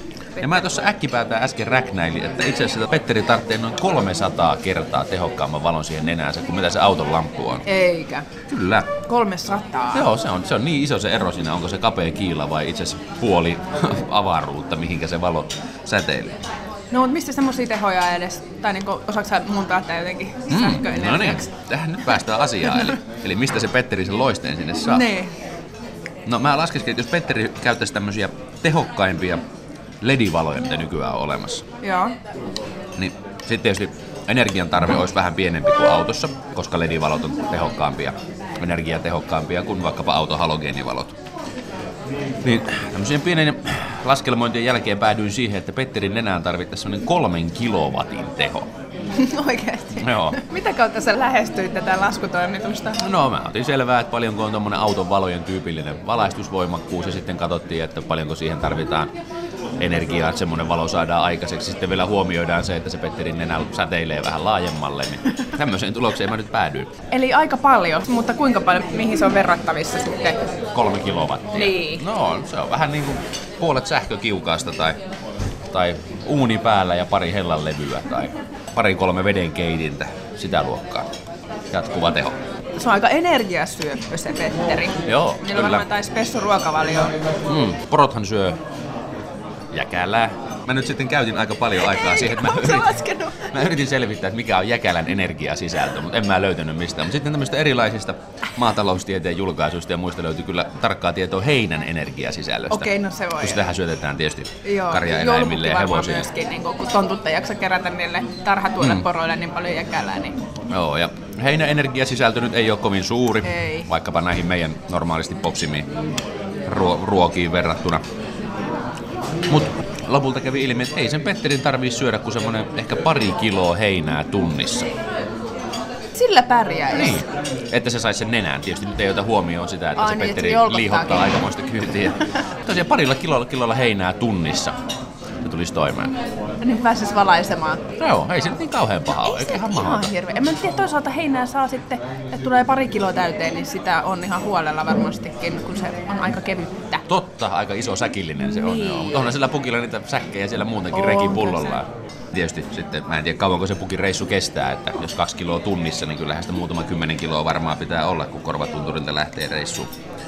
Ja mä tuossa äkkipäätään äsken räknäilin, että itse asiassa Petteri tarvitsee noin 300 kertaa tehokkaamman valon siihen nenäänsä kuin mitä se auton lamppu on. Eikä. Kyllä. 300. Joo, se on, se on niin iso se ero siinä, onko se kapea kiila vai itse asiassa puoli avaruutta, mihinkä se valo säteilee. No mutta mistä semmosia tehoja edes? Tai niinku, osaatko sä muuntaa tää jotenkin mm, no niin, tähän nyt päästään asiaan. Eli, eli mistä se Petteri sen loisteen sinne saa? Niin. No mä laskeskin, että jos Petteri käyttäisi tämmöisiä tehokkaimpia ledivaloja, mitä nykyään on olemassa, Joo. niin sitten tietysti energiantarve olisi vähän pienempi kuin autossa, koska ledivalot on tehokkaampia, energiatehokkaampia kuin vaikkapa auton halogeenivalot. Niin tämmöisen pienen laskelmointien jälkeen päädyin siihen, että Petterin nenään tarvittaisiin semmoinen kolmen kilowatin teho. Oikeesti. Joo. Mitä kautta sä lähestyit tätä laskutoimitusta? No mä otin selvää, että paljonko on tuommoinen auton valojen tyypillinen valaistusvoimakkuus ja sitten katsottiin, että paljonko siihen tarvitaan energiaa, että semmoinen valo saadaan aikaiseksi. Sitten vielä huomioidaan se, että se Petterin nenä säteilee vähän laajemmalle, niin tämmöiseen tulokseen mä nyt päädyin. Eli aika paljon, mutta kuinka paljon, mihin se on verrattavissa sitten? Kolme kilowattia. Niin. No se on vähän niin kuin puolet sähkökiukaasta tai, tai uuni päällä ja pari hellanlevyä tai pari kolme vedenkeitintä, sitä luokkaa. Jatkuva teho. Se on aika energiasyöppö se Petteri. Niillä Joo, on kyllä. varmaan tai spessu ruokavalio. Mm, porothan syö jäkälää. Mä nyt sitten käytin aika paljon aikaa siihen, että mä Onko se yritin, laskenut? mä yritin selvittää, että mikä on jäkälän energiasisältö, mutta en mä löytänyt mistään. Mutta sitten tämmöistä erilaisista maataloustieteen julkaisuista ja muista löytyy kyllä tarkkaa tietoa heinän energiasisällöstä. Okei, no se voi Kun sitähän syötetään tietysti Joo, karjaeläimille joulupukki ja varmaan hevosille. myöskin, niin kun, kun tontutta jaksa kerätä niille tarhatuille mm. poroille niin paljon jäkälää, niin Joo, ja heinän energiasisältö nyt ei ole kovin suuri, Ei. vaikkapa näihin meidän normaalisti popsimiin ruo- ruokiin verrattuna. Mutta lopulta kävi ilmi, että ei sen Petterin tarvii syödä kuin semmoinen ehkä pari kiloa heinää tunnissa. sillä pärjää. Niin. Että se saisi sen nenään. Tietysti nyt ei ota huomioon sitä, että Ai se niin, että se Petteri jolkottaakin. liihottaa aikamoista kyytiä. Tosiaan parilla kilolla, kilolla heinää tunnissa. Ja tulisi toimeen. Niin pääsis valaisemaan. No joo, ei se nyt niin kauhean paha ole, Ei eikä se ihan ihan, mahdoton. hirveä. En mä tiedä, toisaalta heinää saa sitten, että tulee pari kiloa täyteen, niin sitä on ihan huolella varmastikin, kun se on aika kevyttä. Totta, aika iso säkillinen se on. Niin. Joo. Mutta onhan sillä pukilla niitä säkkejä siellä muutenkin On rekin pullollaan. Tietysti sitten, mä en tiedä kauanko se pukin reissu kestää, että jos kaksi kiloa tunnissa, niin kyllähän sitä muutama kymmenen kiloa varmaan pitää olla, kun korvatunturilta lähtee reissuun.